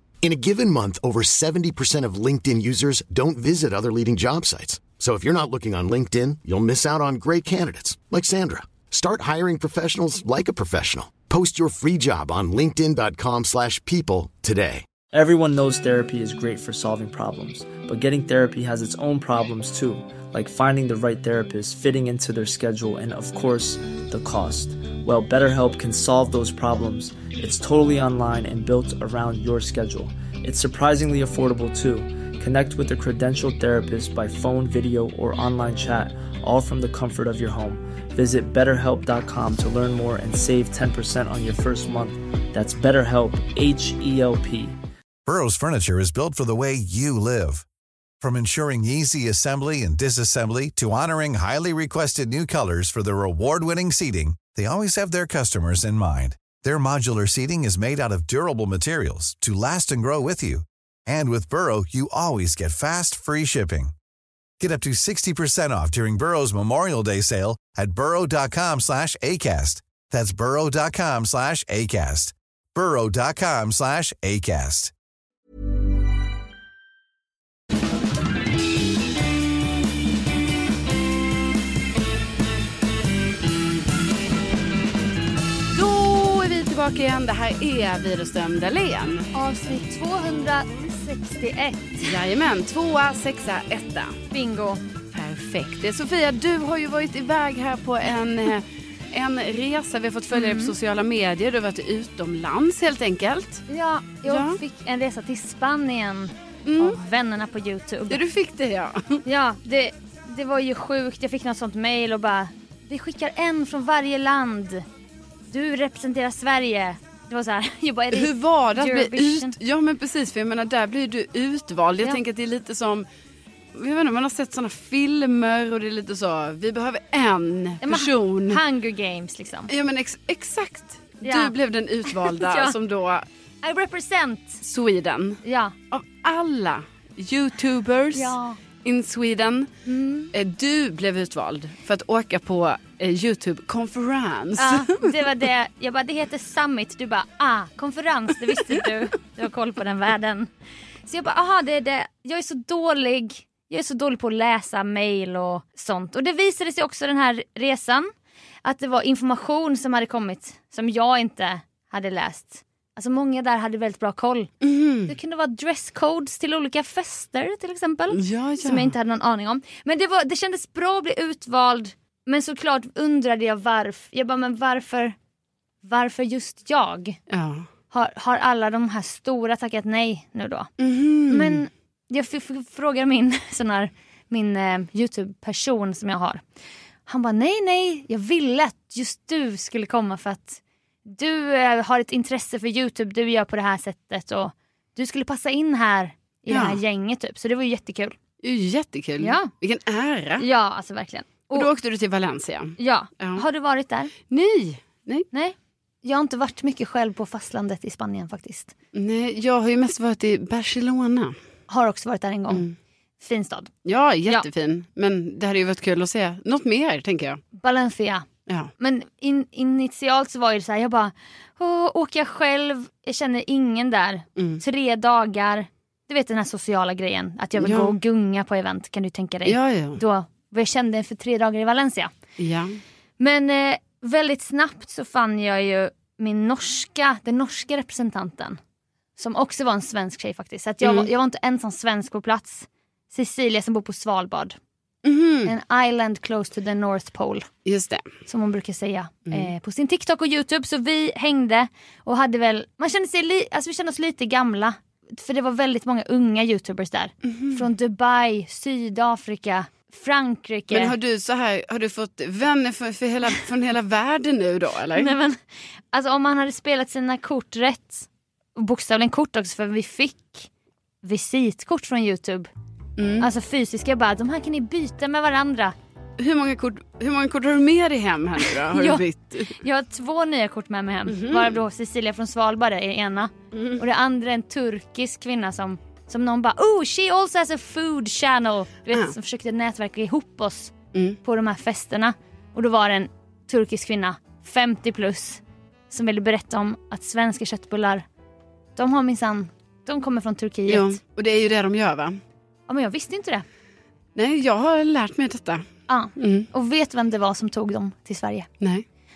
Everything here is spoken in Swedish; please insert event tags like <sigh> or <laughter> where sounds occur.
In a given month, over 70% of LinkedIn users don't visit other leading job sites. So if you're not looking on LinkedIn, you'll miss out on great candidates like Sandra. Start hiring professionals like a professional. Post your free job on linkedin.com/people slash people today. Everyone knows therapy is great for solving problems, but getting therapy has its own problems too, like finding the right therapist, fitting into their schedule, and of course, the cost. Well, BetterHelp can solve those problems. It's totally online and built around your schedule. It's surprisingly affordable too. Connect with a credentialed therapist by phone, video, or online chat, all from the comfort of your home. Visit betterhelp.com to learn more and save 10% on your first month. That's BetterHelp, H E L P. Burrow's furniture is built for the way you live. From ensuring easy assembly and disassembly to honoring highly requested new colors for their award-winning seating, they always have their customers in mind. Their modular seating is made out of durable materials to last and grow with you. And with Burrow, you always get fast, free shipping. Get up to 60% off during Burrow's Memorial Day sale at burrow.com slash ACAST. That's burrow.com slash ACAST. burrow.com slash ACAST. Då är vi tillbaka igen. Det här är Widerström Dahlén. Avsnitt 261. Jajamän, tvåa, sexa, etta. Bingo. Perfekt. Eh, Sofia, du har ju varit iväg här på en, eh, en resa. Vi har fått följa dig Mm. på sociala medier. Du har varit utomlands helt enkelt. Ja, jag Ja. Mm. fick en resa till Spanien av vännerna på Youtube. Ja, du fick det ja. Ja, det, det var ju sjukt. Jag fick något sånt mail och bara Vi skickar en från varje land. Du representerar Sverige. Det var så här. <laughs> Jag bara, är det Hur var det att bli Eurovision? ut... Ja men precis, för jag menar där blir du utvald. Jag Ja. tänker att det är lite som jag vet inte, man har sett sådana filmer och det är lite så, vi behöver en Ja, men person. Hunger Games liksom. Ja men ex- exakt, Ja. du blev den utvalda <laughs> Ja. som då I represent. Sweden. Ja. Av alla youtubers Ja. Mm. in Sweden, eh, du blev utvald för att åka på eh, youtube-konferens. ja, det var det. Jag bara, det heter Summit. Du bara, ah, konferens. Det visste du. Du har koll på den världen. Så jag bara, aha, det är det. Jag är så dålig. Jag är så dålig på att läsa mail och sånt. Och det visade sig också den här resan att det var information som hade kommit som jag inte hade läst. Alltså många där hade väldigt bra koll. Mhm. Det kunde vara dresscodes till olika fester till exempel. Ja, ja. Som jag inte hade någon aning om. Men det, var, det kändes bra att bli utvald. Men såklart undrade jag varför. Jag bara, men varför, varför just jag? Ja. Har, har alla de här stora tackat nej nu då? Mhm. Men jag fick, fick fråga min, <laughs> sån här, min eh, Youtube-person som jag har. Han bara, nej nej, jag ville att just du skulle komma för att du eh, har ett intresse för Youtube, du gör på det här sättet och du skulle passa in här i Ja. det här gänget typ. Så det var ju jättekul. Det är ju jättekul. Ja. Vilken ära. Ja, alltså verkligen. Ah. Och då åkte du till Valencia. Ja. Ja. Har du varit där? Nej, nej, Nej. Jag har inte varit mycket själv på fastlandet i Spanien faktiskt. nej. Jag har ju mest varit i Barcelona. Har också varit där en gång. Mm. Fin stad. Ja, jättefin. Men det hade ju varit kul att se något mer, tänker jag. Valencia. Ja. Men in, initialt så var det så här, jag bara, åh, åker jag själv, jag känner ingen där. Mm. Tre dagar. Du vet den här sociala grejen, att jag vill Ja. gå och gunga på event, kan du tänka dig? Ja, ja. Då, vad jag kände för tre dagar i Valencia. ja. Men eh, väldigt snabbt så fann jag ju min norska, den norska representanten. Som också var en svensk tjej faktiskt. Så att Mm. jag, var, jag var inte ensam svensk på plats. Cecilia som bor på Svalbard. Mhm. Mm. En island close to the North Pole. Just det. Som hon brukar säga Mm. eh, på sin TikTok och YouTube. Så vi hängde och hade väl, man kände sig li, alltså vi kände oss lite gamla. För det var väldigt många unga YouTubers där. Mhm. Från Dubai, Sydafrika, Frankrike. Men har du, så här, har du fått vänner för, för hela, från hela världen nu då, eller? Nej, men, alltså om han hade spelat sina kort rätt, och bokstavligen kort också för vi fick Mm. visitkort från Youtube. Alltså fysiska bara, de här kan ni byta med varandra. hur, många kort, hur många kort har du med dig hem här nu då? Har <laughs> Ja. du bytt? Jag har två nya kort med mig hem. Mhm. Varav då Cecilia från Svalbard är det ena. Och det andra är en turkisk kvinna som, som någon bara oh she also has a food channel. Du vet Ah. som försökte nätverka ihop oss Mm. på de här festerna. Och då var det en turkisk kvinna, 50 plus, som ville berätta om att svenska köttbullar, de har minsann, de kommer från Turkiet. Jo, Ja. och det är ju det de gör va? men jag visste inte det. Nej, jag har lärt mig detta. Ja. Mm. Och vet vem det var som tog dem till Sverige? Nej.